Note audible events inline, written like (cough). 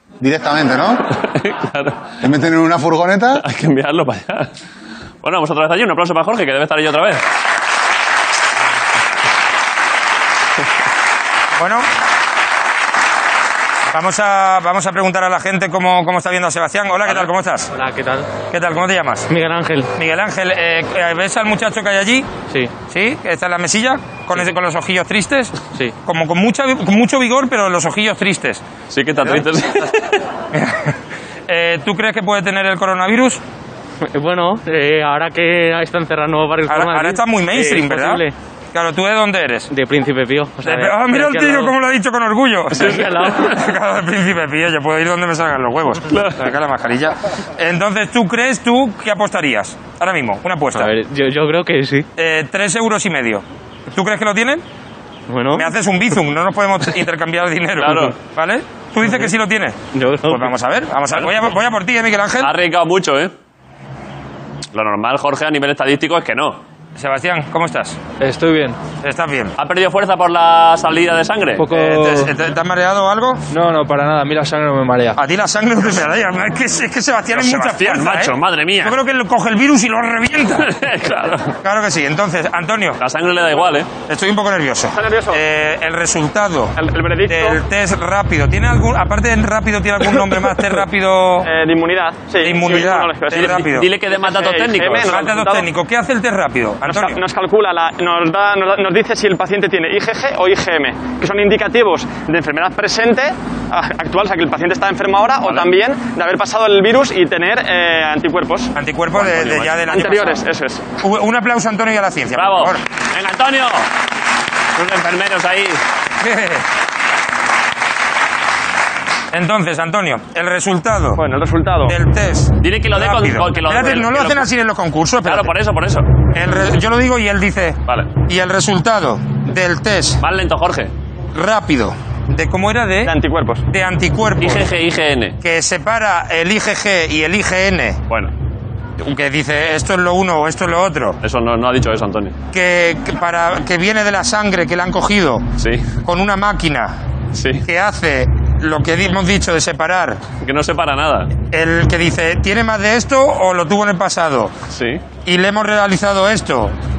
directamente, ¿no? claro, Te meten en una furgoneta. hay que enviarlo para allá. Bueno, vamos otra vez allí. Un aplauso para Jorge, que debe estar allí otra vez. Bueno, vamos a, vamos a preguntar a la gente cómo, cómo está viendo a Sebastián. Hola, ¿qué tal? ¿Cómo estás? Hola, ¿qué tal? ¿Qué tal? ¿Cómo te llamas? Miguel Ángel. Miguel Ángel, eh, ¿ves al muchacho que hay allí? Sí, ¿Sí? que ¿Está en la mesilla? ¿Con, ese- con los ojillos tristes? sí. Como con, mucha, con mucho vigor, pero los ojillos tristes. Sí que está triste. Eh, ¿Tú crees que puede tener el coronavirus? Eh, Bueno, eh, ahora que está encerrado nuevo barrio Ahora, Madrid, ahora está muy mainstream, eh, es ¿verdad? posible. Claro, ¿tú de dónde eres? De Príncipe Pío. o sea, de- Ah, mira de el aquí al tío lado. cómo lo ha dicho con orgullo. (laughs) De aquí al lado. (laughs) Claro, el príncipe pío, yo puedo ir donde me salgan (laughs) los huevos. Saca la mascarilla. Entonces, ¿tú crees tú que apostarías? Ahora mismo, una apuesta. A ver, yo, yo creo que sí. Eh, tres euros y medio. ¿Tú crees que lo tienen? Bueno, Me haces un bizum, no nos podemos (laughs) intercambiar dinero. Claro. ¿Vale? ¿Tú dices que sí lo tienes? yo creo Pues vamos a ver, vamos a, voy, a, voy a por ti, ¿eh, Miguel Ángel. Ah. Ha arriesgado mucho, ¿eh? Lo normal, Jorge, a nivel estadístico es que no. Sebastián, ¿cómo estás? Estoy bien. ¿Estás bien? ¿Ha perdido fuerza por la salida de sangre? Un poco... Eh, ¿te, te- te has mareado o algo? No, no, para nada. A mí la sangre no me marea. A ti la sangre no te marea. Es que, es que Sebastián es Pero mucha Sebastián, fuerza, macho, ¿eh? madre mía. Yo creo que él coge el virus y (laughs) lo revienta. (laughs) claro. Claro que sí. Entonces, Antonio, La sangre le da igual, ¿eh? estoy un poco nervioso. ¿Estás nervioso? Eh, el resultado El, el veredicto del test rápido, ¿tiene algún, aparte del rápido, tiene algún nombre más? Test rápido. (laughs) eh, de inmunidad. Sí, De inmunidad. sí, inmunológico, sí. Qué rápido. Dile que dé más datos Eh, técnicos. Jiménez, Falta dos resultado. técnicos. ¿Qué hace el test rápido, Nos, ca- Antonio? nos calcula, la- nos, da- nos, da- nos dice si el paciente tiene IgG o IgM, que son indicativos de enfermedad presente, a- actual, o sea que el paciente está enfermo ahora, o también de haber pasado el virus y tener eh, anticuerpos Anticuerpos de, de ya del año eh. anteriores, eh. pasado. eso es. Un un aplauso, Antonio, y a la ciencia. Bravo. Por favor. Venga, Antonio. Los enfermeros ahí. (laughs) Entonces, Antonio, el resultado Bueno, el resultado. del test. Dile que lo dé con- rápido. con- que lo- Espérate, que no lo lo- hacen así en los concursos. Claro, espérate. por eso, por eso. El re- yo lo digo y él dice. Vale. Y el resultado del test Más lento, Jorge. rápido de cómo era de, de anticuerpos. de anticuerpos IgG, IgN. que separa el IgG y el IgN, Bueno, que dice esto es lo uno o esto es lo otro, eso no, no ha dicho eso, Antonio. que, que para que viene de la sangre que le han cogido Sí, con una máquina sí. que hace lo que di- hemos dicho de separar, Que no separa nada. el que dice tiene más de esto o lo tuvo en el pasado Sí. y le hemos realizado esto.